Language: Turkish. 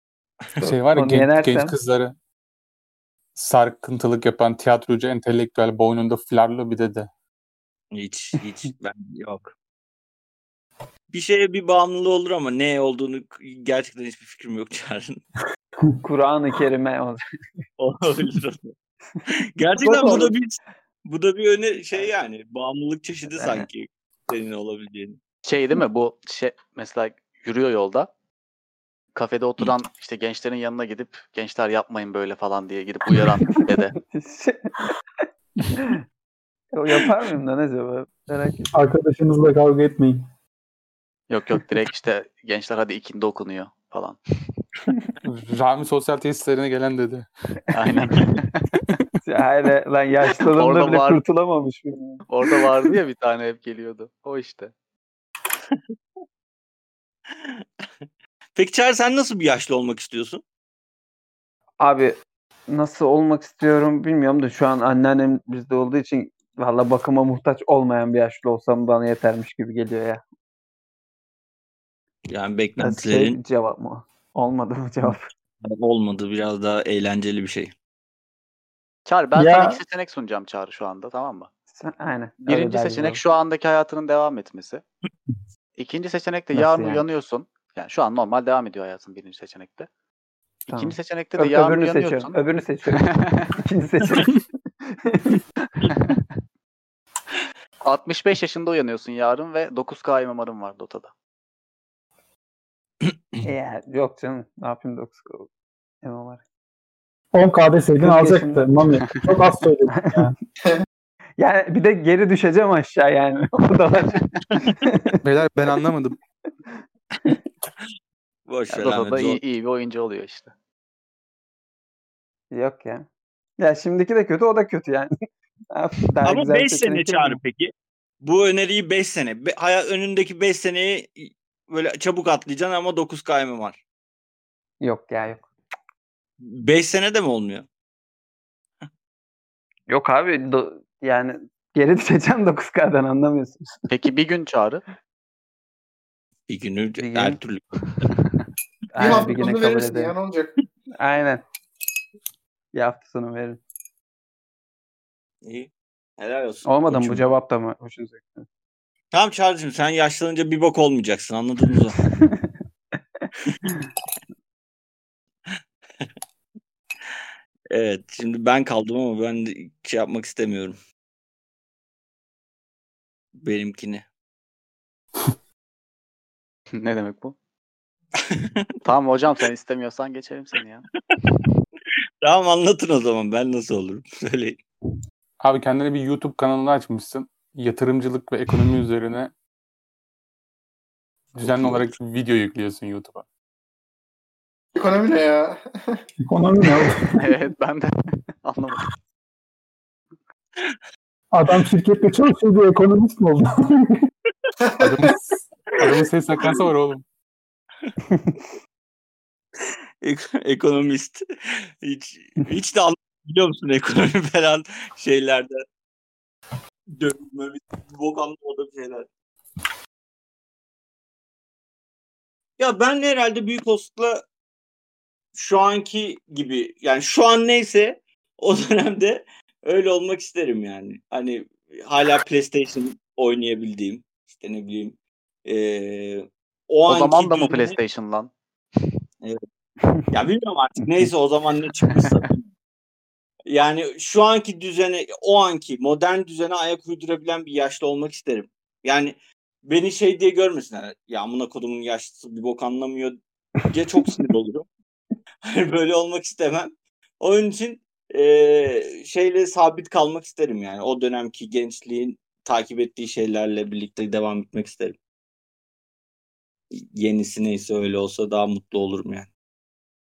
Şey var ya genç, yenersem- genç kızları sarkıntılık yapan tiyatrocu, entelektüel, boynunda flarlı bir dede. Hiç hiç ben yok. Bir şeye bir bağımlılığı olur ama ne olduğunu gerçekten hiçbir fikrim yok Çağrı'nın. Kur'an-ı Kerim'e Olabilir. gerçekten bu da bir bu da bir öne şey yani bağımlılık çeşidi sanki senin olabileceğin. Şey değil mi bu şey mesela yürüyor yolda kafede oturan işte gençlerin yanına gidip gençler yapmayın böyle falan diye gidip uyaran dede. o yapar mıyım lan acaba? Merak ettim. Arkadaşınızla kavga etmeyin. Yok yok direkt işte gençler hadi ikindi okunuyor falan. Rami sosyal tesislerine gelen dede. Aynen. Hayır lan yaşlılığımda Orada bile var. kurtulamamış mıyım? Orada vardı ya bir tane hep geliyordu. O işte. Peki Çağrı sen nasıl bir yaşlı olmak istiyorsun? Abi nasıl olmak istiyorum bilmiyorum da şu an anneannem bizde olduğu için valla bakıma muhtaç olmayan bir yaşlı olsam bana yetermiş gibi geliyor ya. Yani Nasıl beklentilerin şey cevap mı? Olmadı mı cevap? olmadı biraz daha eğlenceli bir şey. Çağrı ben Ya- sana iki seçenek sunacağım Çağrı şu anda tamam mı? Sen- Aynen. Birinci seçenek şu andaki hayatının devam etmesi. İkinci seçenek de Nasıl yarın yani? uyanıyorsun. Yani şu an normal devam ediyor hayatın birinci seçenekte. Tamam. İkinci seçenekte de Ö- yarın öbürünü uyanıyorsun. seçiyorum. Öbürünü seçiyorum. İkinci seçenek. 65 yaşında uyanıyorsun yarın ve 9K MMR'ın var Dota'da. ya, yok canım. Ne yapayım 9 Emam var. 10k deseydin 40 alacaktı. Mami. Çok az söyledin. ya. Yani bir de geri düşeceğim aşağı yani. O da var. Beyler ben anlamadım. Boş ver Dota'da iyi, iyi bir oyuncu oluyor işte. Yok ya. Ya şimdiki de kötü o da kötü yani. Daha Ama güzel 5 sene Çağrı peki. Bu öneriyi 5 sene. Be- hayat önündeki 5 seneyi böyle çabuk atlayacaksın ama 9 KM var. Yok ya yok. 5 sene de mi olmuyor? Yok abi do- yani geri düşeceğim 9K'dan anlamıyorsunuz. Peki bir gün çağrı. Bir günü Bir her gün. türlü. Bir Aynen, hafta bir güne kabul ederim. ne olacak? Aynen. Bir hafta sonu veririm. İyi. Helal olsun. Olmadı mı bu cevap da mı hoşunuza gitti? Tamam Çağrı'cığım sen yaşlanınca bir bok olmayacaksın anladın mı? evet şimdi ben kaldım ama ben de şey yapmak istemiyorum. Benimkini. ne demek bu? tamam hocam sen istemiyorsan geçelim seni ya. Tamam anlatın o zaman ben nasıl olurum söyleyin. Abi kendine bir YouTube kanalı açmışsın. Yatırımcılık ve ekonomi üzerine düzenli olarak video yüklüyorsun YouTube'a. Ekonomi ne ya? Ekonomi ne evet ben de anlamadım. Adam şirkette çalışıyor diye ekonomist mi oldu? Adamın, adamın ses sakası var oğlum. Ek- ekonomist. Hiç, hiç de anlamıyorum biliyor musun ekonomi falan şeylerde. Dönme, bir bok anlamadığım şeyler. Ya ben herhalde büyük olasılıkla şu anki gibi yani şu an neyse o dönemde öyle olmak isterim yani. Hani hala PlayStation oynayabildiğim işte ne bileyim eee o, O zaman da mı PlayStation lan? ya bilmiyorum artık neyse o zaman ne çıkmışsa. yani şu anki düzene, o anki modern düzene ayak uydurabilen bir yaşlı olmak isterim. Yani beni şey diye görmesinler. Ya amına kodumun yaşlısı bir bok anlamıyor diye çok sinir olurum. Hani Böyle olmak istemem. Onun için eee, şeyle sabit kalmak isterim yani. O dönemki gençliğin takip ettiği şeylerle birlikte devam etmek isterim. Yenisi neyse öyle olsa daha mutlu olurum yani.